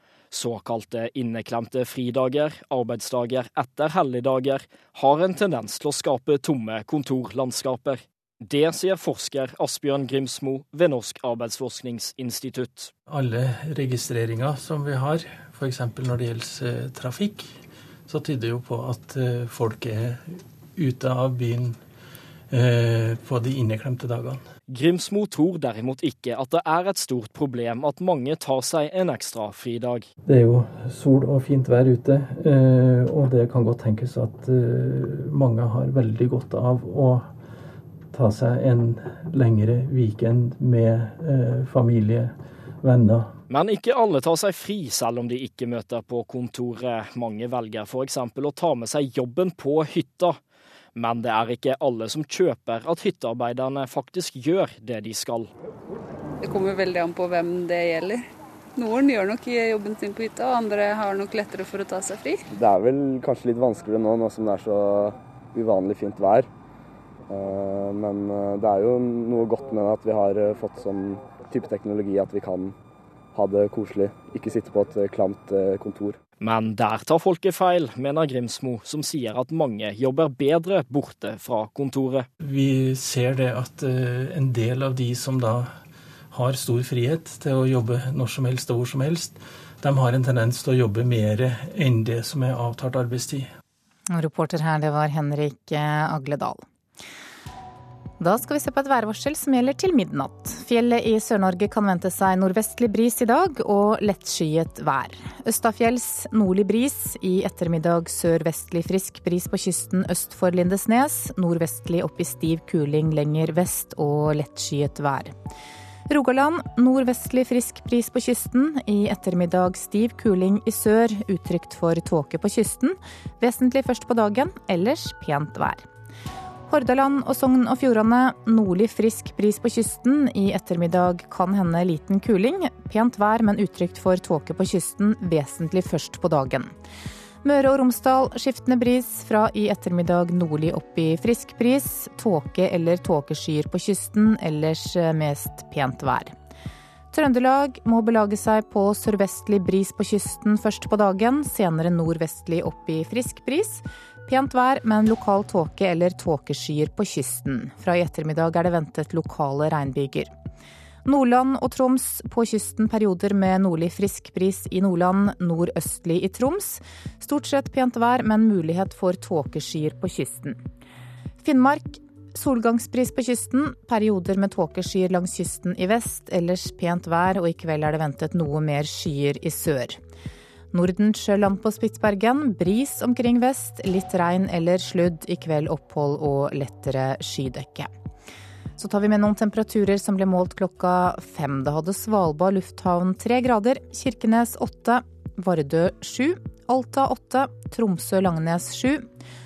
Såkalte inneklemte fridager, arbeidsdager etter helligdager, har en tendens til å skape tomme kontorlandskaper. Det sier forsker Asbjørn Grimsmo ved Norsk arbeidsforskningsinstitutt. Alle registreringer som vi har, f.eks. når det gjelder eh, trafikk, så tyder jo på at eh, folk er ute av byen eh, på de inneklemte dagene. Grimsmo tror derimot ikke at det er et stort problem at mange tar seg en ekstra fridag. Det er jo sol og fint vær ute, eh, og det kan godt tenkes at mange har veldig godt av å ta seg en lengre weekend med familie, venner men ikke alle tar seg fri selv om de ikke møter på kontoret. Mange velger f.eks. å ta med seg jobben på hytta. Men det er ikke alle som kjøper at hyttearbeiderne faktisk gjør det de skal. Det kommer veldig an på hvem det gjelder. Noen gjør nok jobben sin på hytta, og andre har nok lettere for å ta seg fri. Det er vel kanskje litt vanskeligere nå, nå som det er så uvanlig fint vær. Eh, men eh, det er jo noe godt med at vi har eh, fått sånn type teknologi at vi kan ha det koselig, ikke sitte på et klamt kontor. Men der tar folket feil, mener Grimsmo, som sier at mange jobber bedre borte fra kontoret. Vi ser det at en del av de som da har stor frihet til å jobbe når som helst og hvor som helst, de har en tendens til å jobbe mer enn det som er avtalt arbeidstid. Reporter her, det var Henrik Agledal. Da skal vi se på et værvarsel som gjelder til midnatt. Fjellet i Sør-Norge kan vente seg nordvestlig bris i dag og lettskyet vær. Østafjells nordlig bris, i ettermiddag sørvestlig frisk bris på kysten øst for Lindesnes. Nordvestlig opp i stiv kuling lenger vest og lettskyet vær. Rogaland nordvestlig frisk bris på kysten. I ettermiddag stiv kuling i sør, utrygt for tåke på kysten. Vesentlig først på dagen, ellers pent vær. Hordaland og Sogn og Fjordane nordlig frisk bris på kysten. I ettermiddag kan hende liten kuling. Pent vær, men utrygt for tåke på kysten, vesentlig først på dagen. Møre og Romsdal skiftende bris, fra i ettermiddag nordlig opp i frisk bris. Tåke eller tåkeskyer på kysten, ellers mest pent vær. Trøndelag må belage seg på sørvestlig bris på kysten først på dagen, senere nordvestlig opp i frisk bris. Pent vær, men lokal tåke eller tåkeskyer på kysten. Fra i ettermiddag er det ventet lokale regnbyger. Nordland og Troms på kysten perioder med nordlig friskbris i Nordland, nordøstlig i Troms. Stort sett pent vær, men mulighet for tåkeskyer på kysten. Finnmark solgangsbris på kysten, perioder med tåkeskyer langs kysten i vest. Ellers pent vær, og i kveld er det ventet noe mer skyer i sør. Nordensjøland på Spitsbergen. Bris omkring vest. Litt regn eller sludd. I kveld opphold og lettere skydekke. Så tar vi med noen temperaturer som ble målt klokka fem. Da hadde Svalbard lufthavn tre grader. Kirkenes åtte. Vardø sju. Alta åtte. Tromsø-Langnes sju.